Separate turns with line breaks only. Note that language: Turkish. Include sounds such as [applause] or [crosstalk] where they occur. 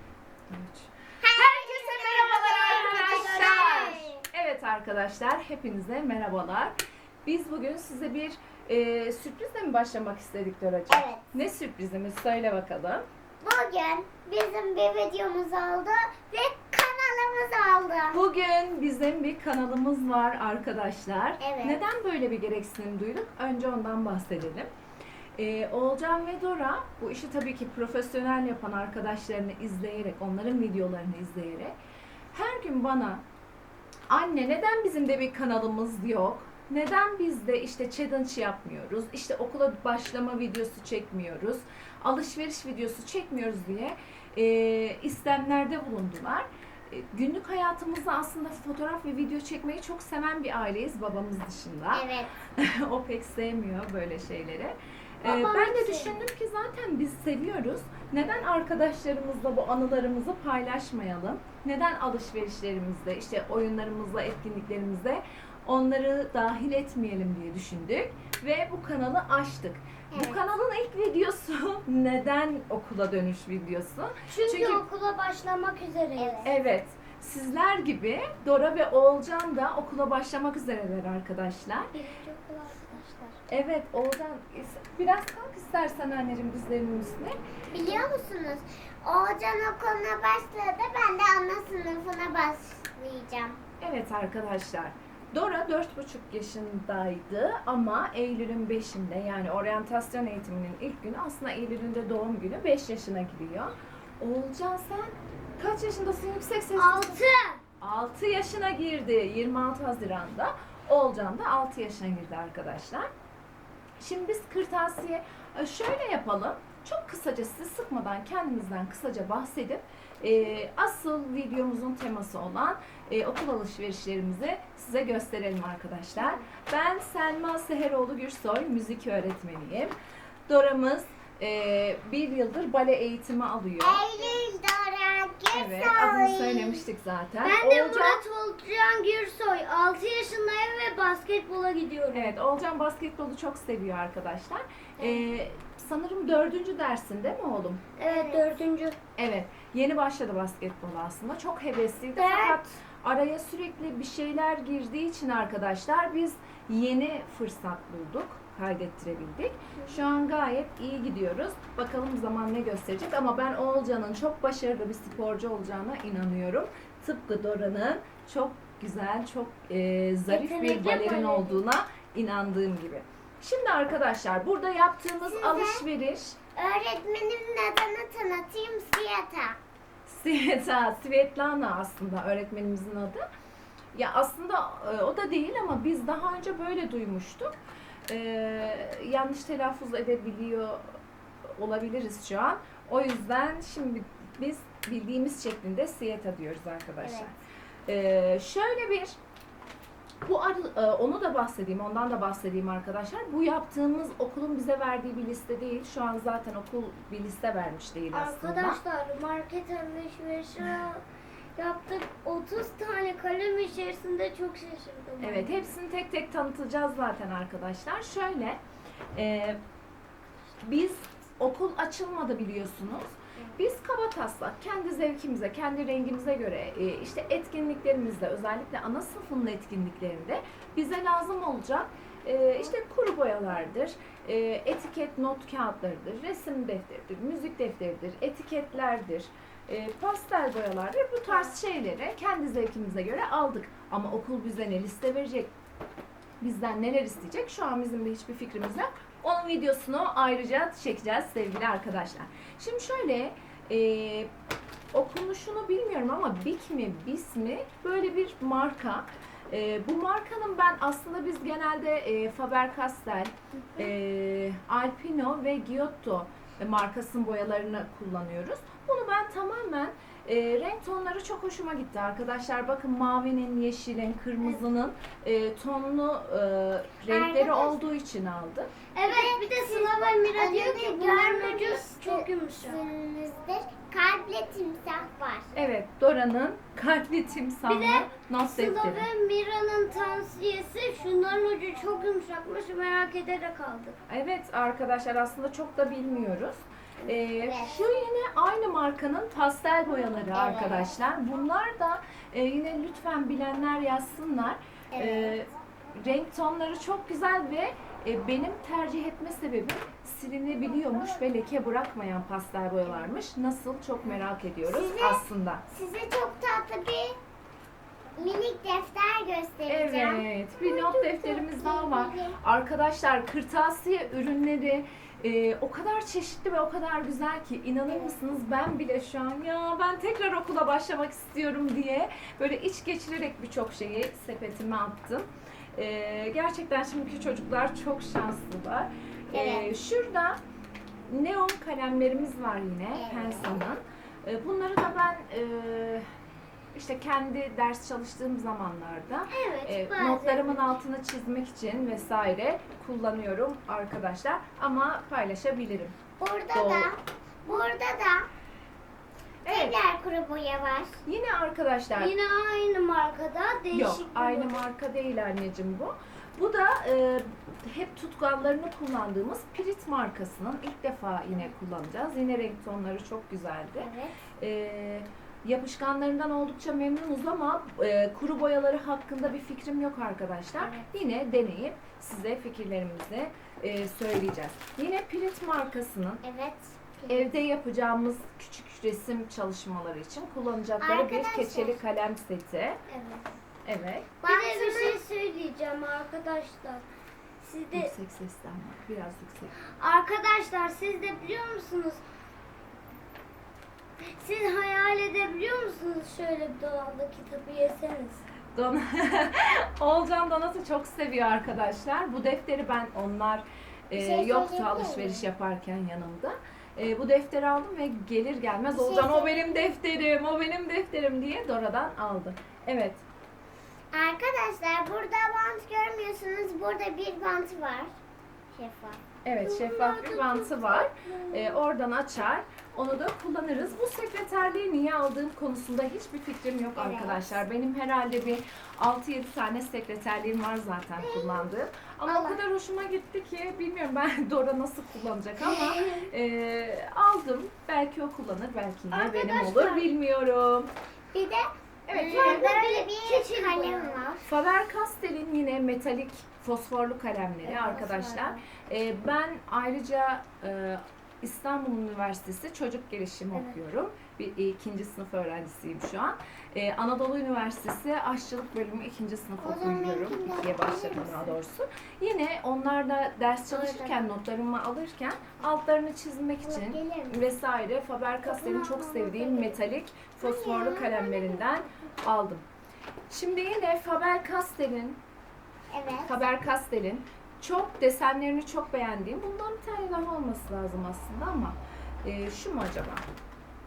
üç.
Herkese merhabalar arkadaşlar.
Evet arkadaşlar, hepinize merhabalar. Biz bugün size bir e, sürprizle mi başlamak istedik Doracığım?
Evet.
Ne sürprizimiz? Söyle bakalım.
Bugün bizim bir videomuz oldu ve kanalımız oldu.
Bugün bizim bir kanalımız var arkadaşlar.
Evet.
Neden böyle bir gereksinim duyduk? Önce ondan bahsedelim. Ee, Olcan ve Dora bu işi tabii ki profesyonel yapan arkadaşlarını izleyerek, onların videolarını izleyerek her gün bana anne neden bizim de bir kanalımız yok? Neden biz de işte challenge yapmıyoruz? İşte okula başlama videosu çekmiyoruz. Alışveriş videosu çekmiyoruz diye e, istemlerde bulundular. E, Günlük hayatımızda aslında fotoğraf ve video çekmeyi çok seven bir aileyiz babamız dışında.
Evet. [laughs]
o pek sevmiyor böyle şeyleri. Ee, ben de düşündüm ki zaten biz seviyoruz. Neden arkadaşlarımızla bu anılarımızı paylaşmayalım? Neden alışverişlerimizde, işte oyunlarımızla, etkinliklerimizde onları dahil etmeyelim diye düşündük ve bu kanalı açtık.
Evet.
Bu kanalın ilk videosu [laughs] neden okula dönüş videosu?
Çünkü,
Çünkü-
okula başlamak üzereyiz.
Evet.
Evet. Sizler gibi Dora ve Oğulcan da okula başlamak üzereler arkadaşlar. Evet Oğulcan is- biraz kalk istersen anneciğim dizlerimin üstüne.
Biliyor musunuz? Oğuzcan okuluna başladı. Ben de ana sınıfına başlayacağım.
Evet arkadaşlar. Dora 4,5 yaşındaydı ama Eylül'ün 5'inde yani oryantasyon eğitiminin ilk günü aslında Eylül'ün de doğum günü 5 yaşına giriyor. Oğulcan sen kaç yaşındasın yüksek sesli?
Altı.
6 yaşına girdi 26 Haziran'da. Oğulcan da 6 yaşına girdi arkadaşlar. Şimdi biz kırtasiye e, şöyle yapalım. Çok kısaca sizi sıkmadan kendimizden kısaca bahsedip e, asıl videomuzun teması olan e, okul alışverişlerimizi size gösterelim arkadaşlar. Ben Selma Seheroğlu Gürsoy, müzik öğretmeniyim. Dora'mız e, bir yıldır bale eğitimi alıyor.
Eylül Dora
Evet, adını söylemiştik zaten.
Ben de
Oğulcan-
Murat Olcan Gürsoy. 6 yaşındayım ve basketbola gidiyorum.
Evet, Olcan basketbolu çok seviyor arkadaşlar. Ee, sanırım dördüncü dersinde mi oğlum?
Evet, dördüncü.
Evet, yeni başladı basketbola aslında. Çok hevesliydi
Evet.
fakat araya sürekli bir şeyler girdiği için arkadaşlar biz yeni fırsat bulduk, kaydettirebildik. Şu an gayet iyi gidiyoruz. Bakalım zaman ne gösterecek ama ben Oğulcan'ın çok başarılı bir sporcu olacağına inanıyorum. Tıpkı Dora'nın çok güzel, çok e, zarif bir
Yetenekli
balerin
balerin.
olduğuna inandığım gibi. Şimdi arkadaşlar burada yaptığımız
Size-
alışveriş
Öğretmenimin adını tanıtayım Siyata.
Sveta, Svetlana aslında öğretmenimizin adı. Ya aslında e, o da değil ama biz daha önce böyle duymuştuk. E, yanlış telaffuz edebiliyor olabiliriz şu an. O yüzden şimdi biz bildiğimiz şeklinde Sieta diyoruz arkadaşlar. E, şöyle bir bu e, onu da bahsedeyim, ondan da bahsedeyim arkadaşlar. Bu yaptığımız okulun bize verdiği bir liste değil. Şu an zaten okul bir liste vermiş değil aslında.
Arkadaşlar market alışverişi yaptık. 30 tane kalem içerisinde çok şaşırdım.
Evet, hepsini tek tek tanıtacağız zaten arkadaşlar. Şöyle, e, biz okul açılmadı biliyorsunuz. Biz kaba taslak kendi zevkimize, kendi rengimize göre e, işte etkinliklerimizde özellikle ana sınıfının etkinliklerinde bize lazım olacak e, işte kuru boyalardır, e, etiket not kağıtlarıdır, resim defteridir, müzik defteridir, etiketlerdir, e, pastel boyalardır. Bu tarz şeyleri kendi zevkimize göre aldık. Ama okul bize ne liste verecek, bizden neler isteyecek şu an bizim de hiçbir fikrimiz yok. Onun videosunu ayrıca çekeceğiz sevgili arkadaşlar. Şimdi şöyle e, okunuşunu bilmiyorum ama Bik mi Bis mi böyle bir marka. E, bu markanın ben aslında biz genelde e, Faber-Castell, e, Alpino ve Giotto markasının boyalarını kullanıyoruz. Bunu ben tamamen e, renk tonları çok hoşuma gitti arkadaşlar. Bakın mavinin, yeşilin, kırmızının e, tonlu e, renkleri
Arkadaş-
olduğu için aldım.
Evet bir de Sıla ve Mira diyor ki bunların ucu çok yumuşak.
Kalple timsah var.
Evet, Dora'nın kalpli
Bir de
not
Sıla
defteri.
ve Mira'nın tavsiyesi şunların ucu çok yumuşakmış merak ederek aldık.
Evet arkadaşlar aslında çok da bilmiyoruz. Ee, Şu yine aynı markanın pastel boyaları arkadaşlar. Bunlar da e, yine lütfen bilenler yazsınlar. Ee, renk tonları çok güzel ve e, benim tercih etme sebebim silinebiliyormuş ve leke bırakmayan pastel boyalarmış. Nasıl çok merak ediyoruz
Size-
aslında.
Size çok tatlı bir minik defter göstereceğim.
Evet, bir not defterimiz daha var. Arkadaşlar kırtasiye ürünleri e, o kadar çeşitli ve o kadar güzel ki inanır mısınız ben bile şu an ya ben tekrar okula başlamak istiyorum diye böyle iç geçirerek birçok şeyi sepetime attım. E, gerçekten şimdiki çocuklar çok şanslılar.
Evet.
şurada neon kalemlerimiz var yine
Evet.
Pensa'nın. E, bunları da ben e, işte kendi ders çalıştığım zamanlarda
Evet,
e, notlarımın altını çizmek için vesaire kullanıyorum arkadaşlar ama paylaşabilirim.
Burada
Doğru.
da burada da
Evet.
tekrar kuru boya var.
Yine arkadaşlar
Yine aynı markada değişik
yok aynı marka değil anneciğim bu. Bu da e, hep tutkallarını kullandığımız Pirit markasının ilk defa yine kullanacağız. Yine renk tonları çok güzeldi.
Evet.
E, yapışkanlarından oldukça memnunuz ama e, kuru boyaları hakkında bir fikrim yok arkadaşlar.
Evet.
Yine deneyip size fikirlerimizi e, söyleyeceğiz. Yine Pirit markasının
Evet.
evde yapacağımız küçük resim çalışmaları için kullanacakları bir
Arkadaşlar.
keçeli kalem seti.
Evet.
Evet.
Bir bir şey söyleyeceğim arkadaşlar. Siz de
Yüksek sesten var. Biraz yüksek.
arkadaşlar siz de biliyor musunuz? Siz hayal edebiliyor musunuz şöyle bir dolapta kitabı yeseniz?
Don [laughs] Olcan Donat'ı çok seviyor arkadaşlar. Bu defteri ben onlar e,
şey
yoktu alışveriş
miyim?
yaparken yanımda. E, bu defteri aldım ve gelir gelmez
şey
Olcan o benim defterim, o benim defterim diye Dora'dan aldı. Evet.
Arkadaşlar burada bant görmüyorsunuz. Burada bir bant var. Şeffaf.
Evet şeffaf bir bantı var. E, oradan açar. Onu da kullanırız. Bu sekreterliği niye aldığım konusunda hiçbir fikrim yok
Evet.
arkadaşlar. Benim herhalde bir 6-7 tane sekreterliğim var zaten kullandığım. Ama o
Allah.
kadar hoşuma gitti ki bilmiyorum ben [laughs] Dora nasıl kullanacak ama [laughs] e, aldım. Belki o kullanır, belki yine benim
Arkadaşlar.
olur bilmiyorum.
Bir de
Evet,
hmm,
yine
böyle bir kalem var.
Faber-Castell'in yine metalik fosforlu kalemleri
Evet,
arkadaşlar.
fosforlu.
Ee, ben ayrıca e, İstanbul Üniversitesi Çocuk Gelişimi
Evet.
okuyorum. Bir e, ikinci sınıf öğrencisiyim şu an. Ee, Anadolu Üniversitesi Aşçılık Bölümü ikinci sınıf okuyorum. İkiye başladım daha doğrusu. Yine onlarda ders çalışırken notlarımı alırken altlarını çizmek için vesaire Faber-Castell'in çok sevdiğim metalik fosforlu kalemlerinden aldım. Şimdi yine Faber-Castell'in
Evet.
Faber-Castell'in çok desenlerini çok beğendiğim. Bundan bir tane daha olması lazım aslında ama e, şu mu acaba?